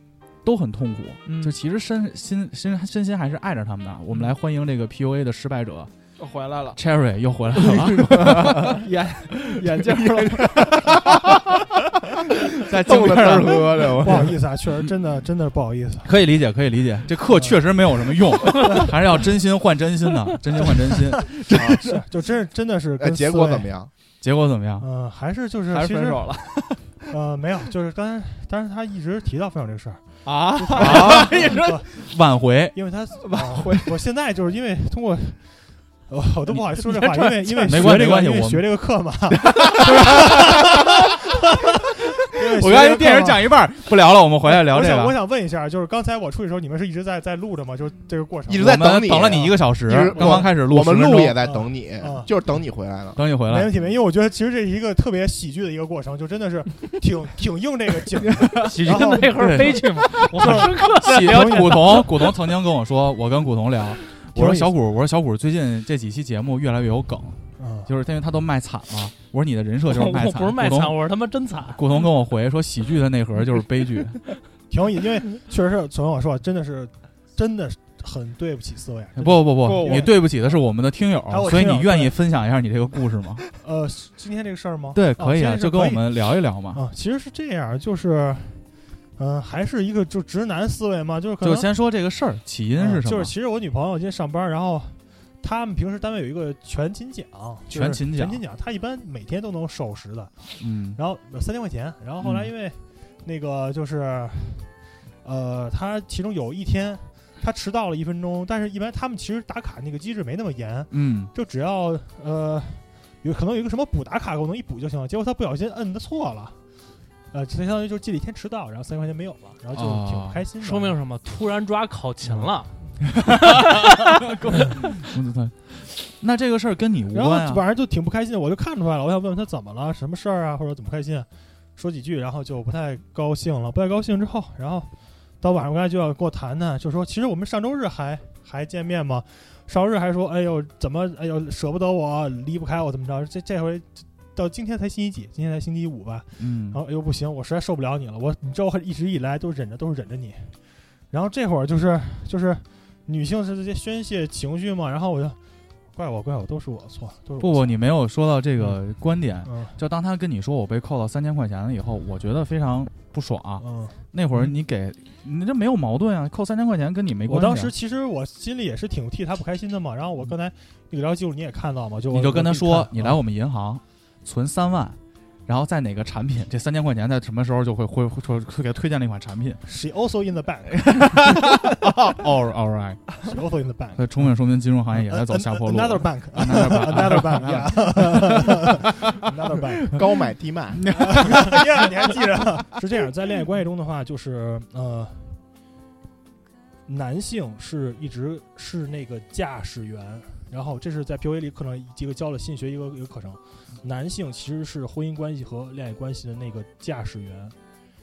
都很痛苦。嗯就其实身心心身心还是爱着他们的。我嗯们来欢迎这个 PUA 的失败者又回来了， Cherry 又回来 了，眼眼镜儿了，在镜动了面汁儿上喝 的， 不我好意思啊，确实真的真的不好意思。啊可以理解，可以理解。这课确实没有什么 用，还是要真心换真心的，真心换真心。是，啊就真是真的是 哎，跟结果思维怎么？样？结果怎么 样？嗯、还是就是还其是实分手了呃没有，就是刚才，但是他一直提到分手这个 事儿，呃啊？啊，你说挽回因为 他呃挽回，我现在就是因为通过。我我都不好意思说这你话，因为因为学没这关系没个关系因为我学这个课嘛。 我我刚才电影讲一半儿，不聊了，我们回来聊我这想我个。想问一下，就是刚才我出去的时候，你们是一直在在录着吗？就是这个过程一直在我们等你等了你一个小时一直，刚刚开始录我10们分钟，路也在等你啊，就是等你回来了。等你回没来问。题没问题，因为我觉得其实这是一个特别喜剧的一个过程，就真的是挺挺应这个景 的。喜剧然后那会对儿悲剧 嘛，我好深刻。喜古潼，古潼曾经跟我说，我跟古潼聊，我说小谷，我说小谷，最近这几期节目越来越有梗，嗯就是因为他都卖惨了。我说你的人设就是卖我惨，不是卖惨，古潼。我是他妈真惨。古潼跟我回说，喜 剧的内核就是悲剧。挺有意思，因为确实是，昨天我说，真的是，真的是很对不起四位啊。真的不不不不，我你对不起的是我们的听友啊，我所以听友你愿对意分享一下你这个故事吗？呃，是今天这个事儿吗？对，哦可以今啊，天是就跟可我以们聊一聊嘛。啊，其实是这样，就是，嗯、还是一个就直男思维嘛，就是可能就先说这个事儿起因嗯是什么？就是其实我女朋友今天上班，然后他们平时单位有一个全勤奖，就是全勤奖全勤奖，他一般每天都能守时的，嗯然后呃三千块钱，然后后来嗯因为那个就是，呃，他其中有一天他迟到了一分钟，但是一般他们其实打卡那个机制没那么严，嗯就只要呃有可能有一个什么补打卡功能一补就行了，结果他不小心摁的错了。呃，就相当于就是记了一天迟到，然后三千块钱没有了，然后就挺哦不开心的。说明什么？突然抓考勤了，嗯，对那这个事儿跟你无然后关啊。晚上就挺不开心的，我就看出来了，我想问问他怎么了，什么事儿啊，或者怎么不开心，说几句，然后就不太高兴了。不太高兴之后，然后到晚上回来就要跟我谈谈，就说其实我们上周日还还见面嘛，上周日还说哎呦怎么哎呦舍不得我离不开我怎么着，这这回到今天才星期几？今天才星期五吧？嗯然后哎呦不行，我实在受不了你了，我你知道我一直以来都忍着，都是忍着你。然后这会儿就是就是女性是这些宣泄情绪嘛，然后我就怪我怪我都是我错，都是我不错不，你没有说到这个观点。嗯就当他跟你说我被扣到三千块钱了以后，我觉得非常不爽、啊嗯，那会儿嗯你给你这没有矛盾啊，扣三千块钱跟你没关我系啊、嗯当时其实我心里也是挺替他不开心的嘛。然后我刚才那个聊天记录你也看到嘛，就你就跟他说，你来我我们银行存三万，然后在哪个产品，这三千块钱在什么时候就会会会说会给推荐了一款产品。自己看啊 she also in the bank，she All all right， also in the bank，那充分说明金融行业也哎在走下坡路。 Another bank。 Another Another bank, yeah. Another bank. 哎高买低卖， 呀，你还记着？ 是这样，在恋爱关系中的话，就是呃，男性是一直是那个驾驶员，然后这是在 PUA 里课程一个教了心理学一个一个课程，男性其实是婚姻关系和恋爱关系的那个驾驶员，